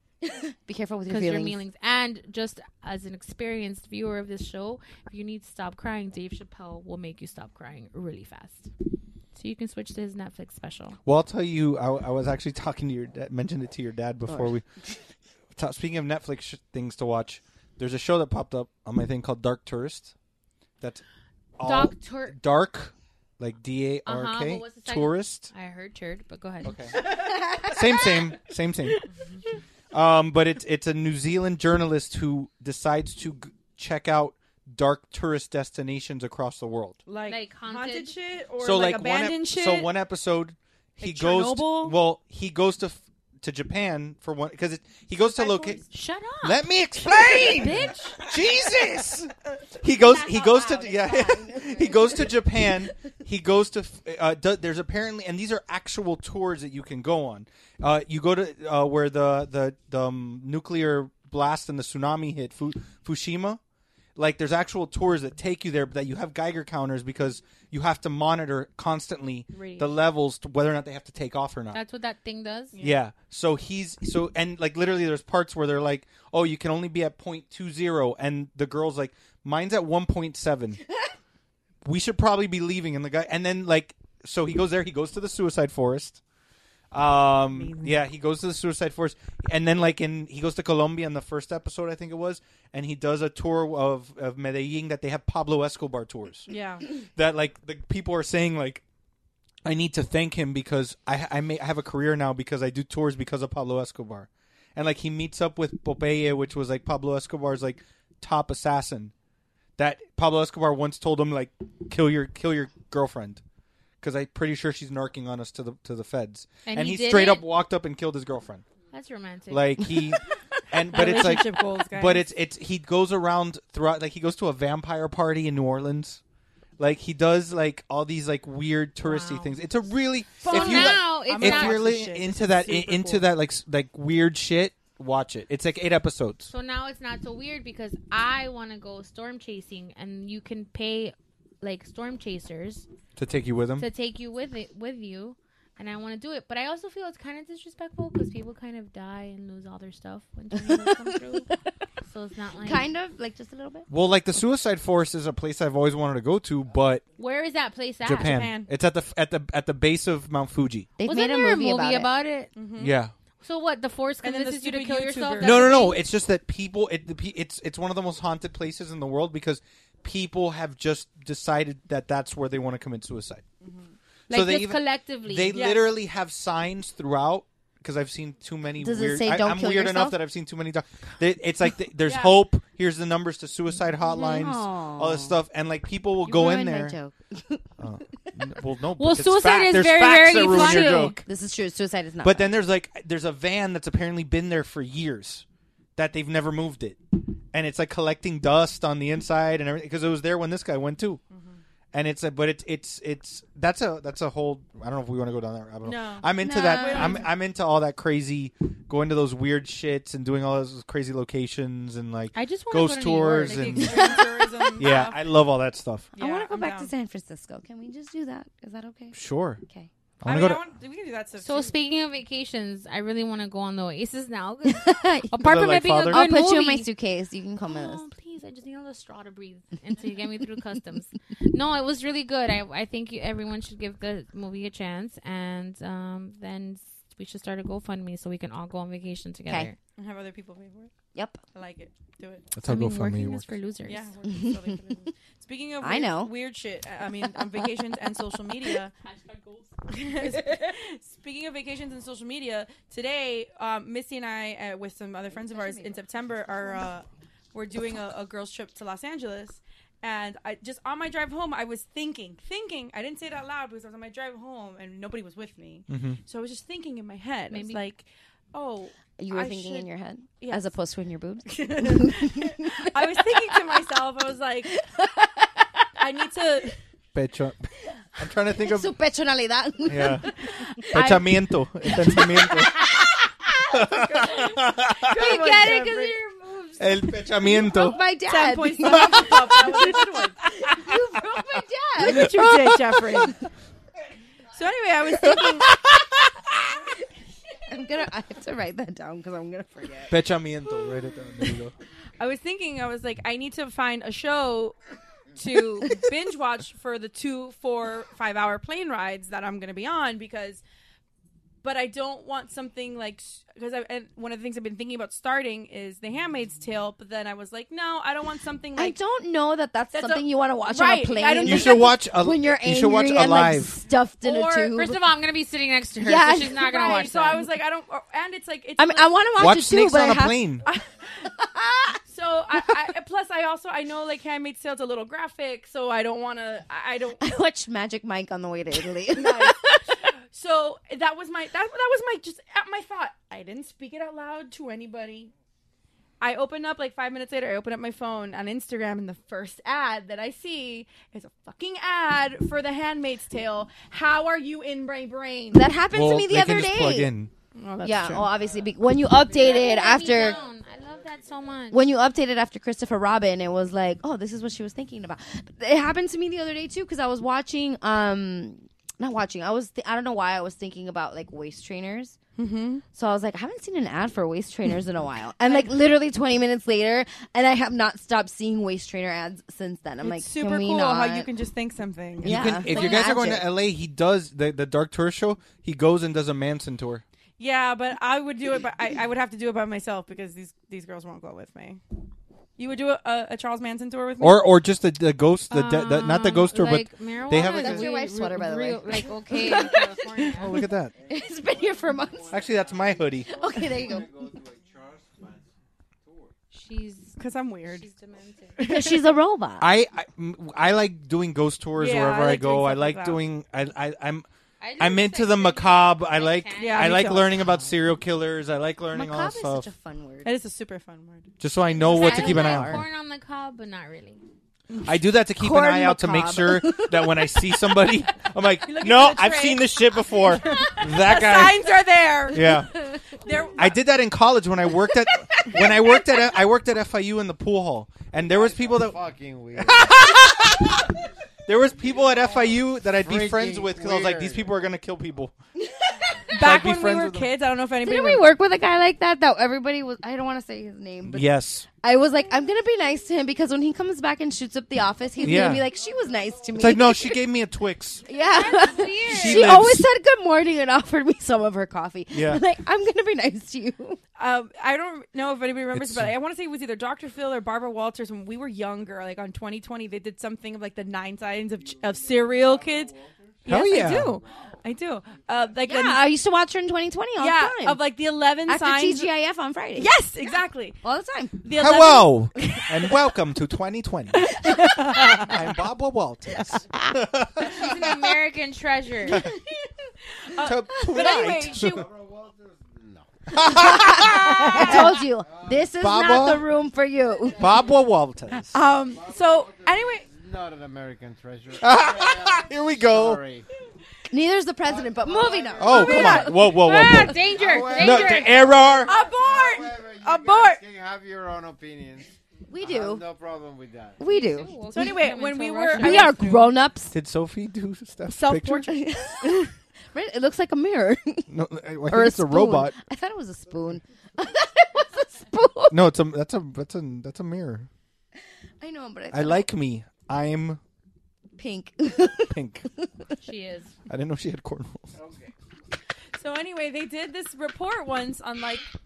Be careful with your Because your feelings. feelings, and just as an experienced viewer of this show, if you need to stop crying, Dave Chappelle will make you stop crying really fast. So you can switch to his Netflix special. Well, I'll tell you, I, I was actually talking to your dad, mentioned it to your dad before we. Ta- speaking of Netflix sh- things to watch, there's a show that popped up on my thing called Dark Tourist. That's all Dark Tour- dark, like D A R Uh-huh, K what was the second- tourist. I heard turd, but go ahead. Okay. same, same, same, same. Um, but it's it's a New Zealand journalist who decides to g- check out dark tourist destinations across the world. Like, haunted, shit or so like, one ep- abandoned shit. So one episode, he Like goes. To, Chernobyl? well, he goes to f- to Japan for one because he goes to locate. Shut up! Let me explain, bitch. Jesus. He goes. He goes to yeah. he goes to Japan. He goes to. f- Uh, do, there's apparently, and these are actual tours that you can go on. Uh, you go to uh, where the the, the um, nuclear blast and the tsunami hit Fu- Fukushima. Like there's actual tours that take you there, but that you have Geiger counters because you have to monitor constantly the Radiation. levels to whether or not they have to take off or not. That's what that thing does. Yeah. So he's so and like literally there's parts where they're like, "Oh, you can only be at 0.20." and the girl's like, "Mine's at 1.7." we should probably be leaving and the guy and then like so he goes there, he goes to the suicide forest. Um yeah, he goes to the suicide forest and then like in he goes to Colombia in the first episode I think it was and he does a tour of of Medellin that they have Pablo Escobar tours yeah. that like the people are saying like I need to thank him because I I, may, I have a career now because I do tours because of Pablo Escobar, and like he meets up with Popeye, which was like Pablo Escobar's like top assassin. That Pablo Escobar once told him like kill your kill your girlfriend because I'm pretty sure she's narking on us to the to the feds. And he he, did straight it? up walked up and killed his girlfriend. That's romantic. Like he and but it's like Relationship goals, guys. but it's it's he goes around throughout like he goes to a vampire party in New Orleans. Like he does like all these like weird touristy things. It's a really So if you now like, it's if not- you're really Shit, into that super into cool. that like s- like weird shit, watch it. It's like 8 episodes. So now it's not so weird because I want to go storm chasing, and you can pay like storm chasers To take you with 'em? to take you with it with you, and I want to do it. But I also feel it's kind of disrespectful because people kind of die and lose all their stuff when tornadoes come through. So it's not like Kind of, like just a little bit. Well, like the Suicide Forest is a place I've always wanted to go to, but Where is that place at? Japan. It's at the f- at the at the base of Mount Fuji. They've Wasn't made a there movie about it. it? Yeah. So what? The force And then the convinces you to stupid kill yourself? YouTuber. No, no, no. It's just that people. It, the, pe- it's it's one of the most haunted places in the world because people have just decided that that's where they want to commit suicide. Mm-hmm. Like, just collectively. they Yes. literally have signs throughout. Because I've seen too many Does it weird. say I, don't am kill weird enough yourself? that I've seen too many. doc- they- it's like th- there's Yeah. hope. Here's the numbers to suicide hotlines, No. all this stuff, and like people will go in ruined my there. joke. Oh. N- well, no. Well, because suicide fact- is there's very, facts very that ruin your funny. joke. This is true. Suicide is not But then there's like there's a van that's apparently been there for years that they've never moved it, and it's like collecting dust on the inside and everything because it was there when this guy went too. And it's a, but it's it's it's that's a that's a whole. I don't know if we want to go down that. rabbit hole. No. I'm into No. that. We don't I'm need I'm into all that crazy, going to those weird shits and doing all those crazy locations and like I just wanna ghost go to New York. tours Like, and extreme tourism yeah, stuff. I love all that stuff. I want to go I'm back down. to San Francisco. Can we just do that? Is that okay? Sure. Okay. I want to go to we can do that stuff. So speaking of vacations, I really want to go on the Oasis now. 'cause- Apart from it like being a Father? good I'll put you in my movie. Um, suitcase. You can come with us. Oh, please, I just need a little straw to breathe and to get me through customs. No, it was really good. I I think you, everyone should give the movie a chance, and um, then s- we should start a GoFundMe so we can all go on vacation together. And have other people pay for it. Yep. I like it. Do it. That's how I mean, GoFundMe working works. is for losers. Yeah. we're totally gonna do it. Speaking of, I weird, know. weird shit. I I mean, on vacations and social media. Speaking of vacations and social media, today um, Missy and I, uh, with some other friends of ours, in September are uh, we're doing a, a girls trip to Los Angeles. And I just on my drive home, I was thinking, thinking. I didn't say it out loud because I was on my drive home and nobody was with me. Mhm. So I was just thinking in my head. I was Maybe- like, oh, You were I thinking in should- your head, Yes. as opposed to in your boobs. I was thinking to myself, I was like, I need to. Pecho. I'm trying to think of Su personalidad. yeah. I- Pechamiento, pensamiento. We get it because you're El pechamiento. My dad. points you broke my dad. Look at you did, Jeffrey. So anyway, I was thinking. I'm gonna. I have to write that down because I'm gonna forget. Pechamiento. Write it down. There you go. I was thinking, I was like, I need to find a show to binge watch for the two, four, five hour plane rides that I'm going to be on because, but I don't want something like, because I, and one of the things I've been thinking about starting is The Handmaid's Tale, but then I was like, no, I don't want something I like. don't know that that's, That's something a- you want to watch on Right. a plane. I don't You think should that's- watch a- when you're angry you should watch and like Alive. stuffed in Or- a tube. first of all, I'm gonna be sitting next to her, Yeah, so she's not gonna Right, watch. So that. I was like, I don't, or- and it's like, it's I mean, like- I want to watch, Watch it too, Snakes but on I a have- Plane. So I, I plus I also I know like handmade sales a little graphic, so I don't want to. I I don't. I watched Magic Mike on the way to Italy. So that was my that that was my just at my thought. I didn't speak it out loud to anybody. I open up like five minutes later. I open up my phone on Instagram, and the first ad that I see is a fucking ad for The Handmaid's Tale. How are you in my brain? that happened to Well, me the they other can just day. plug in. that's yeah, true. well, obviously, be- when you updated after I love that so much. when you updated after Christopher Robin, it was like, oh, this is what she was thinking about. It happened to me the other day too because I was watching, um, not watching. I was, th- I don't know why I was thinking about like waist trainers. Mhm. So I was like, I haven't seen an ad for waist trainers in a while, and like literally 20 minutes later, and I have not stopped seeing waist trainer ads since then. I'm like, it's super can we cool not? how you can just think something. You can, if you guys are going to LA, he does the, the Dark Tourist show. He goes and does a Manson tour. Yeah, but I would do it. But I, I would have to do it by myself because these these girls won't go with me. You would do a, a, a Charles Manson tour with me, Or or just the, the ghost, the, de- the not the ghost tour, Um, Ah, like but they marijuana have like is That's your a, wife's sweater, by the way. real- like okay in California. oh look at that. it's been here for months. Actually, that's my hoodie. Okay, there you go. she's because I'm weird. She's demented. she's a robot. I, I m- I like doing ghost tours Yeah, wherever I I, like doing go. I stuff like like that. doing. I, I I'm. I I'm into the macabre. I like. Yeah, I me like too. learning about serial killers. I like learning all Macabre this is stuff. such a fun word. That is a super fun word. just so I know what to I keep don't an eye like out. for. Corn on the cob, but not really. I do that to keep Corn an eye out to make sure macabre. that when I see somebody, I'm like, You're looking no, for the I've trait." seen this shit before. that the guy. signs are there. Yeah. There. I did that in college when I worked at when I worked at I worked at FIU in the pool hall, and there was people that fucking weird. there was people at FIU that I'd be Freaking friends with because I was like, these weird. people are gonna kill people. Back be when we friends were with them. kids, I don't know if anybody. Didn't we work with a guy like that? That everybody was. I don't want to say his name, but Yes, I was like, I'm gonna be nice to him because when he comes back and shoots up the office, he's Yeah. gonna be like, she was nice to me. it's like no, she gave me a Twix. Yeah, She she, lives- always said good morning and offered me some of her coffee. Yeah. I'm like I'm gonna be nice to you. Um, I don't know if anybody remembers, It's- but I want to say it was either Dr. Phil or Barbara Walters when we were younger, like on 2020. They did something of like the nine signs of of serial kids. Hell yes, yeah. I do. I do. Uh, like Yeah, the- I used to watch her in 2020 all yeah, the time. of like the 11 After signs TGIF on Friday. Yes, exactly. All the time. The 11 Hello and welcome to 2020. I'm Barbara Walters. She's an American treasure. but anyway, she- I told you this is not Baba? the room for you. Barbara Walters. Um. So anyway, Not an American treasure. Here we go. Neither's the president, but moving on. Oh Moving come on! Whoa, whoa, whoa! Ah, whoa. danger, No, danger. the error. Uh, Abort! Abort! You have your own opinions. We do. I have no problem with that. We do. So anyway, when we were We are grown ups. Did Sophie do stuff? Self-portrait. right? It looks like a mirror. No, I- I think or it's a spoon. robot. I thought it was a spoon. No, it's a that's a that's a that's a mirror. I know, but I, I thought like me. I'm pink. pink. she is. I didn't know she had cornrows. So anyway, they did this report once on like